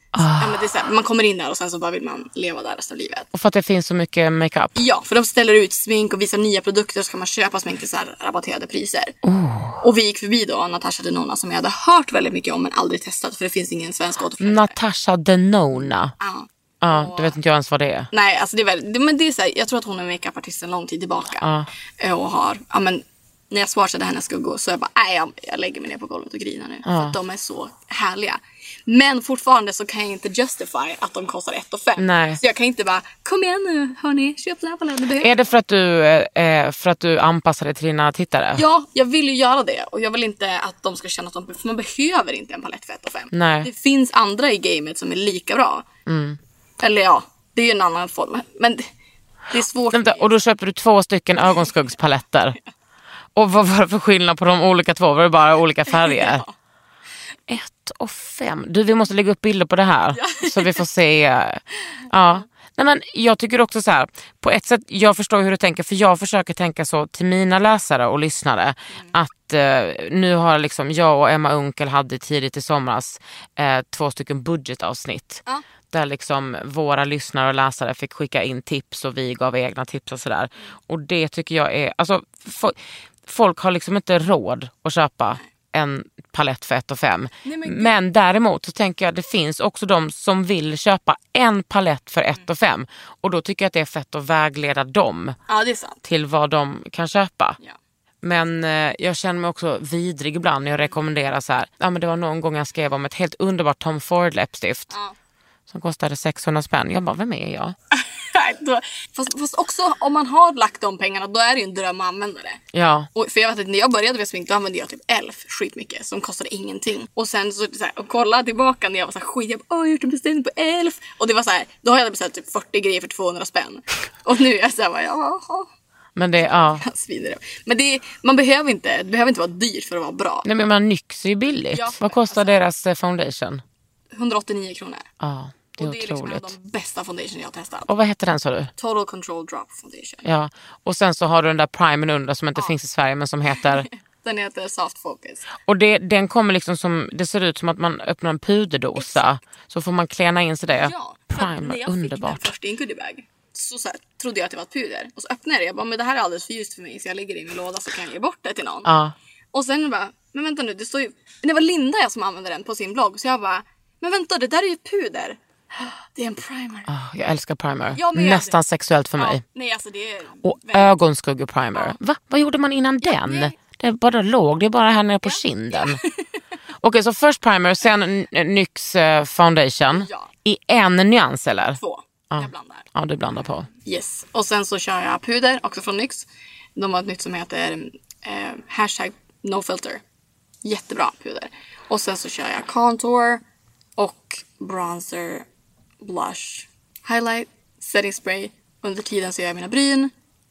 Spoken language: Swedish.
Ah. Ja, men det är så här, man kommer in där och sen så bara vill man leva där resten av livet. Och för att det finns så mycket makeup. Ja, för de ställer ut smink och visar nya produkter så kan man köpa smink till så här rabatterade priser. Oh. Och vi gick förbi då Natasha Denona som jag hade hört väldigt mycket om men aldrig testat för det finns ingen svensk återförsäljare. Natasha Denona. Ja. Ja, det vet inte jag ens vad det är. Nej, alltså det är väl, det- men det är så här, jag tror att hon är makeupartist en lång tid tillbaka. Eh, Och har, ja men när jag swatchade hennes skuggor så jag bara, nej jag, jag lägger mig ner på golvet och grinar nu. För att de är så härliga. Men fortfarande så kan jag inte justify att de kostar 1 500. Nej. Så jag kan inte bara, kom igen nu hörni, köp den här balletten. du behöver Är det för att du, eh, för att du anpassar dig till dina tittare? Ja, jag vill ju göra det och jag vill inte att de ska känna att de, för man behöver inte en palett för 1 5. Nej. Mm. Det finns andra i gamet som är lika bra. Eller ja, det är ju en annan form. Men det, det är svårt. Vänta, och då köpte du två stycken ögonskuggspaletter. Och vad var det för skillnad på de olika två? Var det bara olika färger? Ett och fem. Du, vi måste lägga upp bilder på det här. Så vi får se. eh, Ja. Nej, men jag tycker också så här, på ett sätt, jag förstår hur du tänker för jag försöker tänka så till mina läsare och lyssnare att eh, nu har liksom jag och Emma Unkel hade tidigt i somras eh, två stycken budgetavsnitt där liksom våra lyssnare och läsare fick skicka in tips och vi gav egna tips och sådär. Och det tycker jag är, alltså fo- folk har liksom inte råd att köpa en palett för 1 och 5. Men, däremot så tänker jag det finns också de som vill köpa en palett för 1 och 5 och då tycker jag att det är fett att vägleda dem Ja, det är sant. till vad de kan köpa. Ja. Men eh, jag känner mig också vidrig ibland när jag rekommenderar så här. Ja, men det var någon gång jag skrev om ett helt underbart Tom Ford läppstift Ja. som kostade 600 spänn. Jag bara, vem är jag? Nej, då, fast, fast också om man har lagt de pengarna då är det ju en dröm att använda det. Ja, Och för jag vet att när jag började med smink då använde jag typ Elf skitmycket som kostade ingenting. Och sen så, så här, och kolla tillbaka när jag var så här, skit, jag bara, "Åh, jag har gjort en beställning på Elf. Och det var så här, då hade jag beställt typ 40 grejer för 200 spänn. Och nu är jag så här, bara, jaha, men det, ja. svinare. Men det, är- man behöver inte, det behöver inte vara dyrt för att vara bra. Nej, men man NYX är ju billigt. Ja, alltså. vad kostar deras eh, foundation? 189 kronor. Ja, det är Och det är liksom en otroligt. av de bästa foundation jag har testat. Och vad heter den sa du? Total Control Drop Foundation. Ja, och sen så har du den där primern under som inte finns i Sverige men som heter... Den heter Soft Focus. Och det, den kommer liksom som, det ser ut som att man öppnar en puderdosa. Så får man kläna in sig det. Ja, för att när primer, jag fick den underbart. först i en goodiebag så, så här, trodde jag att det var ett puder. Och så öppnade jag det jag bara, men det här är alldeles för ljust för mig så jag lägger det i min låda så kan jag ge bort det till någon. Ja. Och sen bara, men vänta nu, det står ju... Men det var Linda jag som använde den på sin blogg så jag bara, men vänta det där är ju ett puder. Det är en primer. Ah, Jag älskar primer. Jag med. Nästan sexuellt för Ja, mig. nej alltså det är... Och väldigt- ögonskugga primer. Va? Vad gjorde man innan den? nej. Det bara låg, det är bara här nere på kinden. Okej, så först primer, sen n- NYX eh, foundation. Ja. I en nyans eller? Två. Jag blandar. Ja, du blandar på. Yes. Och sen så kör jag puder, också från NYX. De har ett nytt som heter eh, hashtag nofilter. Jättebra puder. Och sen så kör jag contour och bronzer, blush, highlight, setting spray. Under tiden så gör jag mina bryn.